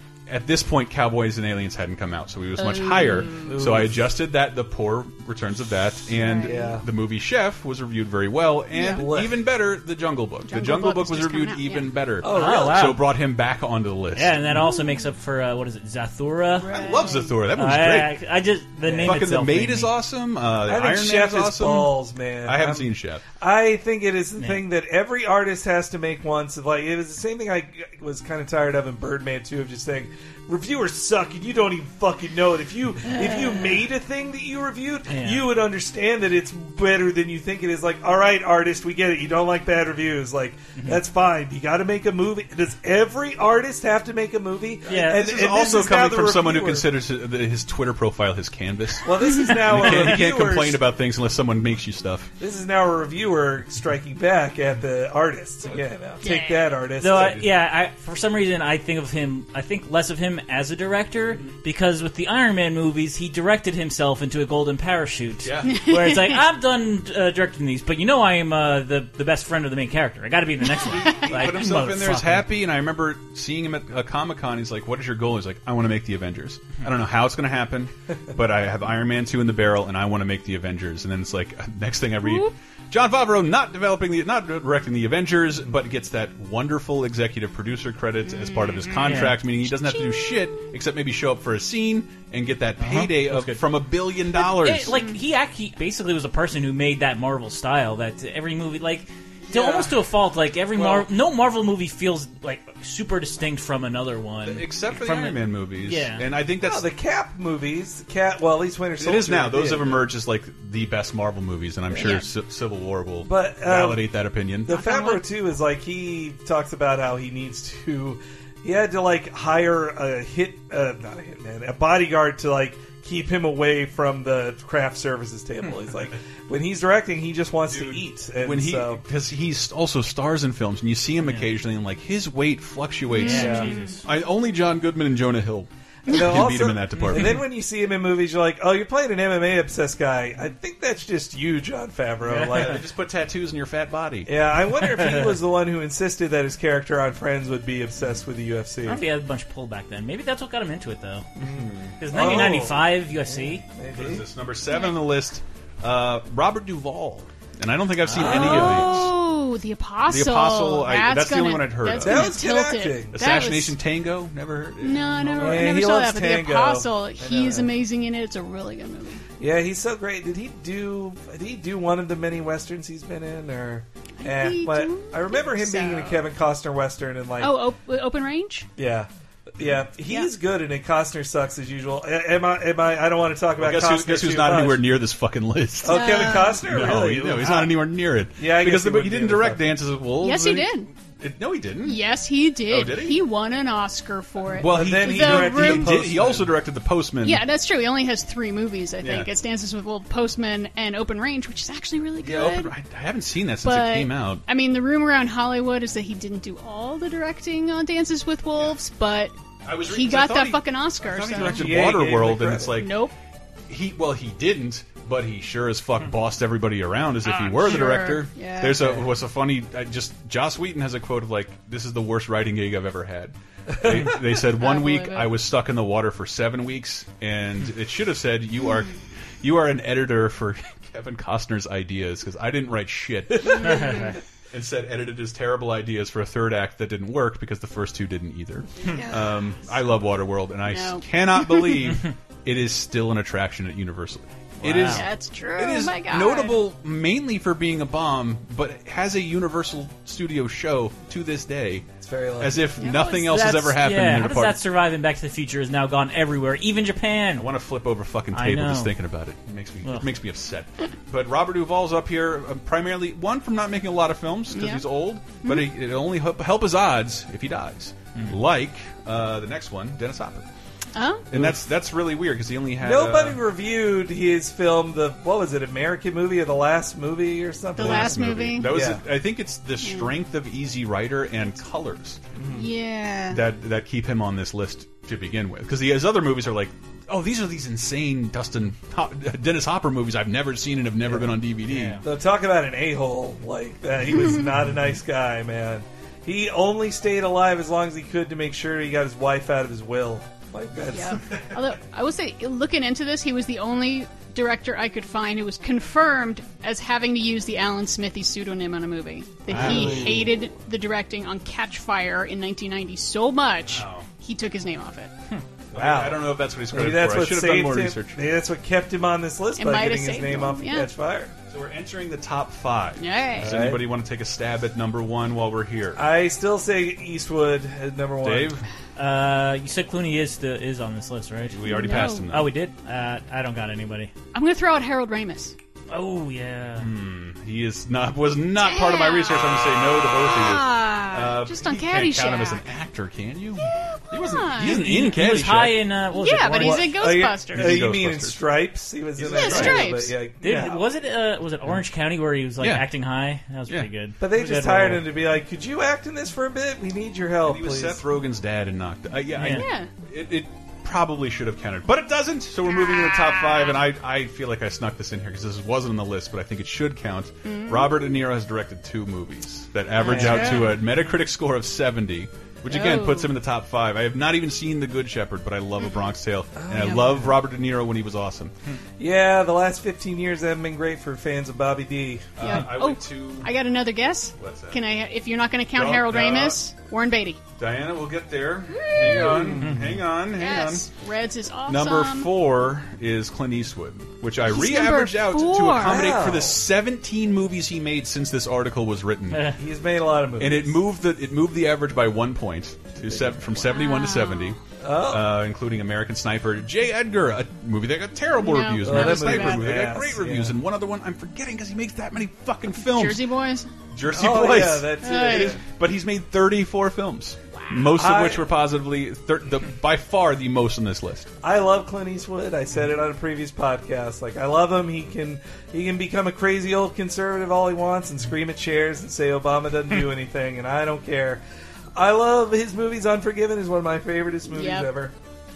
at this point, Cowboys and Aliens hadn't come out, so he was much Oh. higher. So I Oof. adjusted that. The poor returns of that, and Right. Yeah. the movie Chef was reviewed very well, and Yeah. even better, The Jungle Book. the Jungle Jungle Book Book is was just reviewed coming out, even yeah. better. Oh, really? Oh, wow. So brought him back onto the list. Yeah, and that also makes up for uh, what is it, Zathura? I love Zathura. That movie's I, great. I, I just the name Fucking the itself maid made is me- awesome. Uh, I think Iron Chef Man is is awesome. balls, man. I Um, haven't I'm- seen Chef. I think it is the Yeah. thing that every artist has to make once. Of like it was the same thing I was kind of tired of in Birdman too, of just saying reviewers suck and you don't even fucking know it. If you if you made a thing that you reviewed, Yeah. you would understand that it's better than you think it is. Like, all right, artist, we get it. You don't like bad reviews, like Mm-hmm. that's fine. You got to make a movie. Does every artist have to make a movie? Yeah, and, this is and also is now coming the from someone who reviewer. considers his, the- his Twitter profile his canvas. Well, this is now you a can't, you can't reviewer's- complain about things unless someone makes you stuff. This is now a reviewer striking back at the artists again. I'll take that artist. Though, I, yeah, I, for some reason, I think of him. I think less of him as a director Mm-hmm. because with the Iron Man movies, he directed himself into a golden parachute. Yeah. where it's like I'm done uh, directing these, but you know I am uh, the the best friend of the main character. I got to be in the next one. Like, put himself in there as motherfucker. happy, and I remember seeing him at a Comic Con. He's like, "What is your goal?" He's like, "I want to make the Avengers. I don't know how it's going to happen, but I have Iron Man two in the barrel, and I want to make the Avengers." And then it's like, next thing I read, John Favreau not developing the, not directing the Avengers, but gets that wonderful executive producer credit as part of his contract, Mm, Yeah. meaning he doesn't have to do shit except maybe show up for a scene and get that payday of from a billion dollars. Uh-huh. It- like he, act, he basically was a person who made that Marvel style. That every movie, like to almost to a fault, like every Mar- no Marvel movie feels like super distinct from another one, Except for the From Iron Man movies, Yeah. and I think that's No, Oh, the Cap movies. Cap. Well, at least Winter It Soldier. is now. Those did. have emerged as like the best Marvel movies, and I'm sure Yeah. Ci- Civil War will But, um, validate that opinion. The Favreau too is like he talks about how he needs to. He had to like hire a hit, uh, not a hitman, a bodyguard to like keep him away from the craft services table. He's like, when he's directing, he just wants to eat. And when he so, because he also stars in films, and you see him occasionally, and like his weight fluctuates. Yeah. Yeah. Jesus. I only John Goodman and Jonah Hill And You then beat him in that department. And then when you see him in movies, you're like, oh, you're playing an MMA obsessed guy. I think that's just you, John Favreau. They Like, just put tattoos in your fat body. yeah, I wonder if he was the one who insisted that his character on Friends would be obsessed with the UFC. I don't know if he had a bunch of pullback then. Maybe that's what got him into it, though. Because Oh. 1995 UFC. Hmm. What is this? Number seven on the list, uh, Robert Duvall. And I don't think I've seen any of these. Oh, the apostle. The Apostle, I, that's, the only gonna- one I'd heard that's of. gonna tilt it. That was- Assassination Tango? Never heard it. No, I never, I Yeah, never he saw loves that. But Tango. the apostle, I he know. is amazing in it. It's a really good movie. Yeah, he's so great. Did he do? Did he do one of the many westerns he's been in? Or, eh, he but I remember him being in a so. Kevin Costner western and like, oh, op- Open Range. yeah, yeah, he's good in it. Costner sucks as usual. A- Am I? Am I? I don't want to talk Well, about. guess, Costner who, guess who's too not much. anywhere near this fucking list? Oh, Kevin Uh, Costner? No, Really? Ah. he- no, he's not anywhere near it. Yeah, I guess because he the, he, wouldn't didn't be in direct Dances with Wolves. Yes, he and- did. it- no, he didn't. Yes, he did. Oh, did he? won an Oscar for it. Well, he, The he directed room- the did- He also directed the Postman. Yeah, that's true. He only has three movies, I think. Yeah. It's Dances with Wolves, Postman, and Open Range, which is actually really good. Yeah, open, I, I haven't seen that since but it came out. I mean, the rumor around Hollywood is that he didn't do all the directing on Dances with Wolves, but I was he reading- 'cause I got thought that he- fucking Oscar. He so- directed Yeah, he gave him Waterworld, the and it's like nope. he well he didn't, but he sure as fuck bossed everybody around as if he were Hmm. the Ah, sure. director. Yeah. There's a what's a funny I just Joss Wheaton has a quote of like this is the worst writing gig I've ever had. They, they said one week believe it. I was stuck in the water for seven weeks, and it should have said you are you are an editor for Kevin Costner's ideas because I didn't write shit. Instead, edited his terrible ideas for a third act that didn't work because the first two didn't either. Um, I love Waterworld, and I s- No. cannot believe it is still an attraction at Universal. It is That's true. it is oh my God. notable mainly for being a bomb, but it has a Universal Studio show to this day. It's very as if nothing else has That's- ever happened Yeah, in how the does that department. survive? And Back to the Future has now gone everywhere, even Japan. I want to flip over fucking I table just know. thinking about it. It makes me Ugh. it makes me upset. But Robert Duvall's up here uh, primarily one from not making a lot of films because Yeah. he's old, Mm-hmm. but it it only help, help his odds if he dies. Mm. Like uh, the next one, Dennis Hopper, Oh, and that's that's really weird because he only had Nobody uh, reviewed his film. The what was it? American movie or the last movie or something? The Last Movie. Hmm. That was, Yeah. I think, it's the strength of Easy Rider and colors Hmm. yeah. that that keep him on this list to begin with. Because his other movies are like, oh, these are these insane Dustin Ho Dennis Hopper movies I've never seen and have never been on DVD. So talk about an a hole like that. He was not a nice guy, man. He only stayed alive as long as he could to make sure he got his wife out of his will. Like that's Yeah. Although I will say, looking into this, he was the only director I could find who was confirmed as having to use the Alan Smithy pseudonym on a movie. That he Oh. hated the directing on Catch Fire in 1990 so much, he took his name off it. I, I don't know if that's what he's maybe credited that's for. I what should saved have done more him. research. Maybe that's what kept him on this list It might by have getting his saved name him, off of yeah. Catch Fire. So we're entering the top five. Yay. Does All right. anybody want to take a stab at number one while we're here? I still say Eastwood at number one. Dave, Uh, you said Clooney is the, is on this list, right? we already No. passed him. Oh, Though. we did. Uh, I don't got anybody. I'm going to throw out Harold Ramis. Oh yeah. Hmm. he is not was not part of my research. I'm gonna say no to both of you. Ah, Uh, just on you can't count him as an Caddyshack. actor, can you? He wasn't. He isn't in Caddyshack. He was high in. Uh, what was Yeah, it, but Orange- he's a Oh, you- Ghostbuster. oh, you He's mean in Ghostbusters. Stripes? He was in in that Stripes. a little bit, Did, yeah. Was it uh, was it Orange County where he was like Yeah. acting high? That was Yeah. pretty good. But they Good just hired role. him to be like, could you act in this for a bit? We need your help, He was Oh, please. Seth Rogen's dad in Knocked. Uh, yeah, I- Yeah. Yeah. It, it probably should have counted, but it doesn't. So we're moving to the top five, and I I feel like I snuck this in here because this wasn't on the list, but I think it should count. Mm-hmm. Robert De Niro has directed two movies that average out to a Metacritic score of seventy. Which again Oh. Mm-hmm. puts him in the top five. I have not even seen The Good Shepherd, but I love A Bronx Tale, Oh, and I love Robert De Niro when he was awesome. Yeah, the last 15 years haven't been great for fans of Bobby D. Yeah. Uh, I oh, went to- I got another guess. What's that? Can I? If you're not going to count Don't- Harold no. Ramis, Warren Beatty. Diana, we'll get there. Hang on, hang on, hang on. Yes, Reds is awesome. Number four is Clint Eastwood, which I re-averaged number out to four. accommodate Wow. for the 17 movies he made since this article was written, and He's made a lot of movies. it moved the it moved the average by one point to se from 71 to 70, Oh. uh, including American Sniper, J. Edgar, a movie that got terrible No, Oh, reviews, that American was Sniper bad. movie that got Yes, great reviews, yeah. and one other one I'm forgetting because he makes that many fucking films. Jersey Boys. Jersey Oh, Boys. yeah, that's it. Hey. It is- But he's made 34 films, most of I- which were positively thir the, by far the most on this list. I love Clint Eastwood. I said it on a previous podcast. Like I love him. He can he can become a crazy old conservative all he wants and scream at chairs and say Obama doesn't do anything and I don't care. I love his movies. Unforgiven is one of my favorite movies Yep. ever.